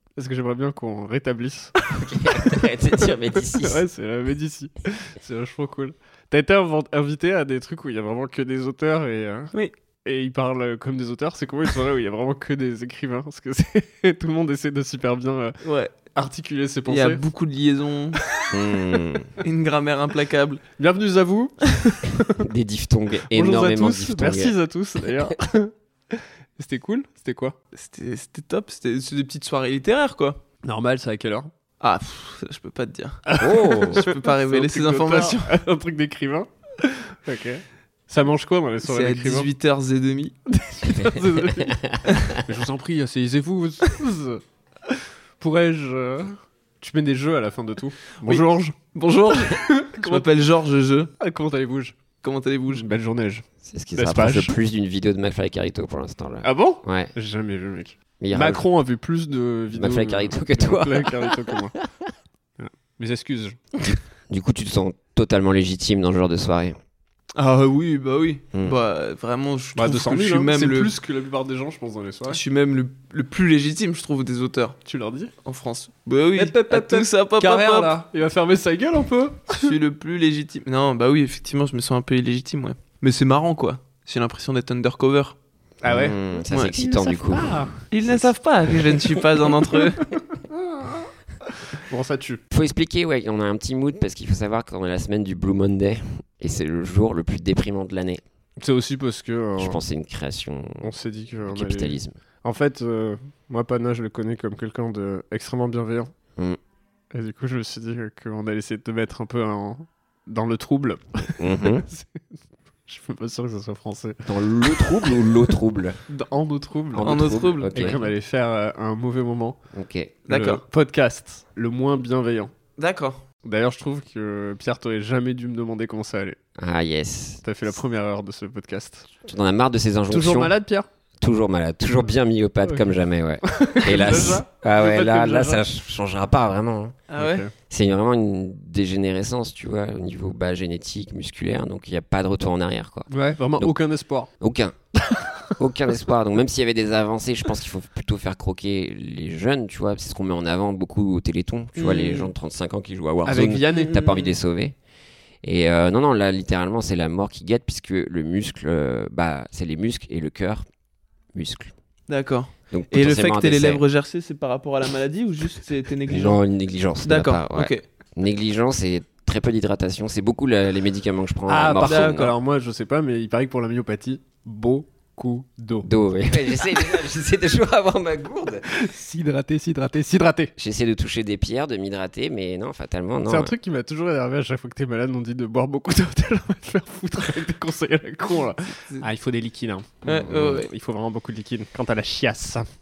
Parce que j'aimerais bien qu'on rétablisse. Arrêtez de dire Médicis. ouais, c'est la Médicis. C'est vachement cool. T'as été inv- invité à des trucs où il y a vraiment que des auteurs et. euh, Oui. Et ils parlent euh, comme des auteurs, c'est comment ils sont là où il y a vraiment que des écrivains Parce que c'est- tout le monde essaie de super bien euh, Ouais. articuler ses Il pensées. y a beaucoup de liaisons, Hmm. une grammaire implacable. Bienvenue à vous. Des diphtongues, Bonjour à énormément de tous. diphtongues. Merci à tous d'ailleurs. C'était cool. C'était quoi C'était c'était top, c'était c'est des petites soirées littéraires quoi. Normal, c'est à quelle heure Ah, pff, je peux pas te dire. Oh Je peux pas révéler ces informations. Un truc d'écrivain. ok. Ça mange quoi dans les C'est soirées à d'écrivain 18h30. Je vous en prie, asseyez-vous. Pourrais-je euh, Tu mets des jeux à la fin de tout. Bonjour Ange. Bonjour, je m'appelle Georges Je. Ah, Comment allez-vous je- Comment allez-vous je- Une belle journée. je- C'est ce qui se N'est-ce rapproche Bah, pas, le plus d'une vidéo de McFly et Carito pour l'instant, là. Ah bon Ouais. J'ai jamais vu mec. Mais il rajoute- Macron a vu plus de vidéos. McFly Carito que toi. McFly Carito que moi. Voilà. Mes excuses. Du coup, tu te sens totalement légitime dans ce genre de soirée. Ah oui, bah oui. Hmm. Bah vraiment, je Bah, trouve 200 que je 000, suis hein. même c'est le, plus que la plupart des gens, je pense, dans les je soirées. suis même le, le plus légitime, je trouve, des auteurs Tu leur dis en France. Bah oui. Hop, hop, à hop, tous, hop, hop, Carrère, hop, hop. là, il va fermer sa gueule un peu Je suis le plus légitime. Non, bah oui, effectivement, je me sens un peu illégitime, ouais. Mais c'est marrant, quoi. J'ai l'impression d'être undercover. Ah Mmh, ça, Ouais. c'est excitant, du coup. Ils ne savent pas que je ne suis pas un d'entre eux. Bon, ça tue. Faut expliquer, ouais, on a un petit mood parce qu'il faut savoir qu'on est la semaine du Blue Monday et c'est le jour le plus déprimant de l'année. C'est aussi parce que. euh, Je pense que c'est une création On s'est dit que. on du allait- capitalisme. En fait, euh, moi, Pana, je le connais comme quelqu'un de extrêmement bienveillant. Mm. Et du coup, je me suis dit que- qu'on allait essayer de te mettre un peu en- dans le trouble. Mhm. Je suis pas sûr que ce soit français. Dans le trouble ou l'eau trouble Dans le trouble. En nos troubles. Ok. Et qu'on allait faire euh, un mauvais moment. Ok. D'accord. Le podcast, le moins bienveillant. D'accord. D'ailleurs, je trouve que Pierre, t'aurais jamais dû me demander comment ça allait. Ah yes. T'as fait la première heure de ce podcast. Tu en as marre de ces injonctions. Toujours malade, Pierre Toujours malade. Toujours bien myopathe Ok. comme jamais, ouais. Hélas. Jaja. Ah ouais, Myopathe là, comme là, ça Jaja. ch- changera pas vraiment. hein. Ah ouais Ok. C'est vraiment une dégénérescence, tu vois, au niveau bah, bas génétique, musculaire, donc il n'y a pas de retour en arrière, quoi. Ouais, vraiment Donc- aucun espoir. Aucun. aucun espoir. Donc même s'il y avait des avancées, je pense qu'il faut plutôt faire croquer les jeunes, tu vois. C'est ce qu'on met en avant beaucoup au Téléthon. Tu vois, Mm. les gens de 35 ans qui jouent à Warzone. Avec Vianney. T'as pas Mm. envie de les sauver. Et euh, non, non, là, littéralement, c'est la mort qui guette, puisque le muscle, euh, bah, c'est les muscles et le cœur, muscle. D'accord. Donc, Et le fait potentiellement que un t'aies les décès. lèvres gercées, c'est par rapport à la maladie ou juste c'est- t'es négligent Non, une négligence. de ma D'accord, part, ouais. ok. Négligence et très peu d'hydratation. C'est beaucoup la- les médicaments que je prends. Ah, à par morphine. contre, alors moi, je sais pas, mais il paraît que pour la myopathie, beaucoup d'eau. D'eau, ouais. Ouais, J'essaie j'essaie toujours d'avoir ma gourde. S'hydrater, s'hydrater, s'hydrater. J'essaie de toucher des pierres, de m'hydrater, mais non, fatalement, non. C'est un truc qui m'a toujours énervé à chaque fois que t'es malade, on dit de boire beaucoup d'eau, t'as l'air de te faire foutre avec des conseils à la con là. C'est- Ah, il faut des liquides, hein. Ouais, ouais, ouais. Il faut vraiment beaucoup de liquides. Quant à la chiasse.